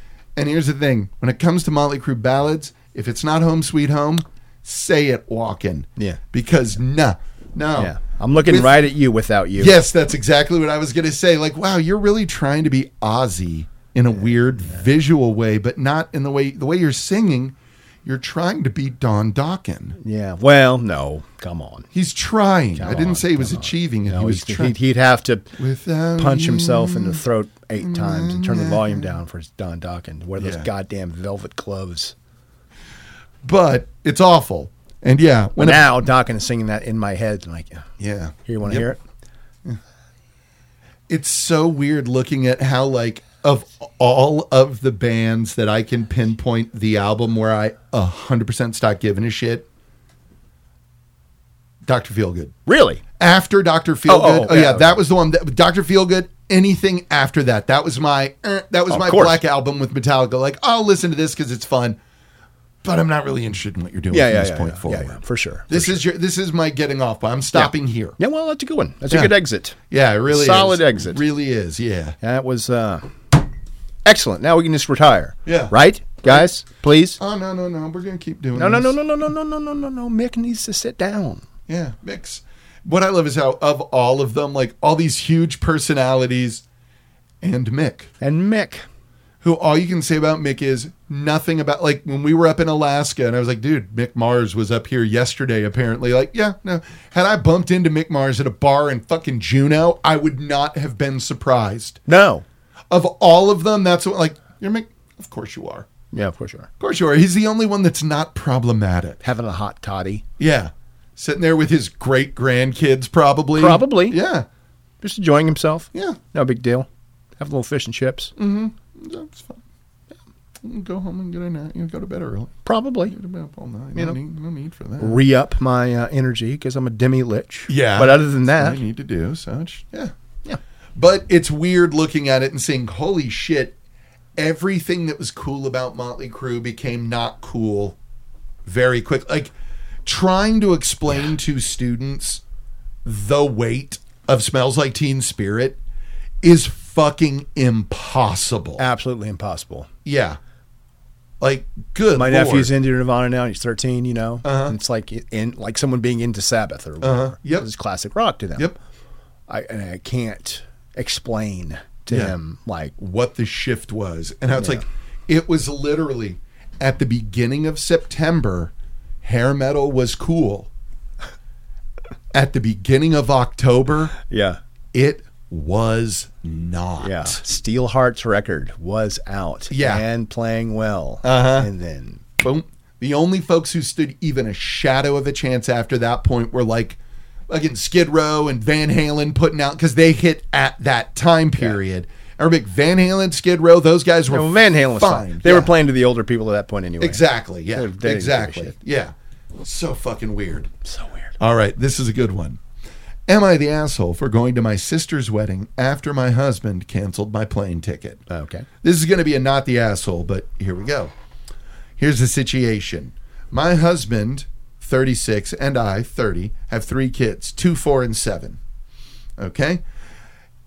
And here's the thing: when it comes to Motley Crue ballads, if it's not "Home Sweet Home," say it walking. Yeah. because nah, no. Yeah, I'm looking With- right at you without you. Yes, that's exactly what I was going to say. Like, wow, you're really trying to be Aussie in a weird visual way, but not in the way the way you're singing. You're trying to be Don Dokken. Yeah. Well, no. Come on. He's trying. I didn't on, say he was achieving it. No, he was he's- trying. Mm. he'd, he'd have to Without punch you. himself in the throat eight times and turn the volume down for Don Dokken. Wear those Mm. Yeah. goddamn velvet gloves. But it's awful. And yeah, when a- now Dokken is singing that in my head. and Like, yeah, here you want to Yep. hear it? It's so weird looking at how like of all of the bands that I can pinpoint the album where I 100% stopped giving a shit. Dr. Feelgood. Really? after Doctor Feelgood. Oh, oh, yeah, yeah, that okay. was the one. That, Doctor Feelgood. Anything after that? That was my. eh, that was Of my course. black album with Metallica. Like I'll listen to this because it's fun, but I'm not really interested in what you're doing Yeah, from yeah, this yeah, point yeah, yeah, forward. yeah, for sure, This is your. This is my getting off. But I'm stopping here. Yeah. Well, that's a good one. That's Yeah. a good exit. Yeah, it really is. Solid exit. Really is. Yeah. That was uh, excellent. Now we can just retire. Yeah. Right, guys. Please. Oh no no no! We're gonna keep doing. No, no, this. no, no, no, no, no, no, no, no, no. Mick needs to sit down. Yeah, mix. What I love is how of all of them, like all these huge personalities, and Mick. And Mick. who all you can say about Mick is nothing about like when we were up in Alaska and I was like, dude, Mick Mars was up here yesterday apparently. Like, yeah, no. Had I bumped into Mick Mars at a bar in fucking Juneau, I would not have been surprised. No. Of all of them, that's what like you're Mick. Of course you are. Yeah, of course you are. Of course you are. He's the only one that's not problematic. Having a hot toddy. Yeah. Sitting there with his great grandkids, probably. Probably. Yeah. Just enjoying himself. Yeah. No big deal. Have a little fish and chips. That's fine. Yeah. Go home and get a nap. You know, go to bed early. Probably. Go to bed up all night. You No, know. need, no need for that. Re up my uh, energy because I'm a demi lich. Yeah. But other than that, I need to do such. Yeah. yeah. But it's weird looking at it and saying, holy shit, everything that was cool about Motley Crue became not cool very quick. Like trying to explain to students the weight of Smells Like Teen Spirit is fucking impossible. Absolutely impossible. yeah. Like, good. My Lord. nephew's into Nirvana now. and He's 13, you know. And it's like in like someone being into Sabbath or whatever. Yep. It's classic rock to them. Yep. I, and I can't explain to Yeah. him like what the shift was. And I was like, it was literally at the beginning of September, hair metal was cool. At the beginning of October, yeah it was not. yeah Steelheart's record was out Yeah. and playing well uh-huh. and then Boom. The only folks who stood even a shadow of a chance after that point were like, again, Skid Row and Van Halen putting out because they hit at that time period. Everybody, Van Halen, Skid Row, those guys were Well, Van Halen was fine. They Yeah. were playing to the older people at that point anyway. Exactly. Yeah. They didn't give a exactly. shit. Yeah. So fucking weird. So weird. All right, this is a good one. Am I the asshole for going to my sister's wedding after my husband canceled my plane ticket? Okay. This is going to be a not the asshole, but here we go. Here's the situation. My husband, 36, and I, 30, have three kids, two, four, and seven. Okay?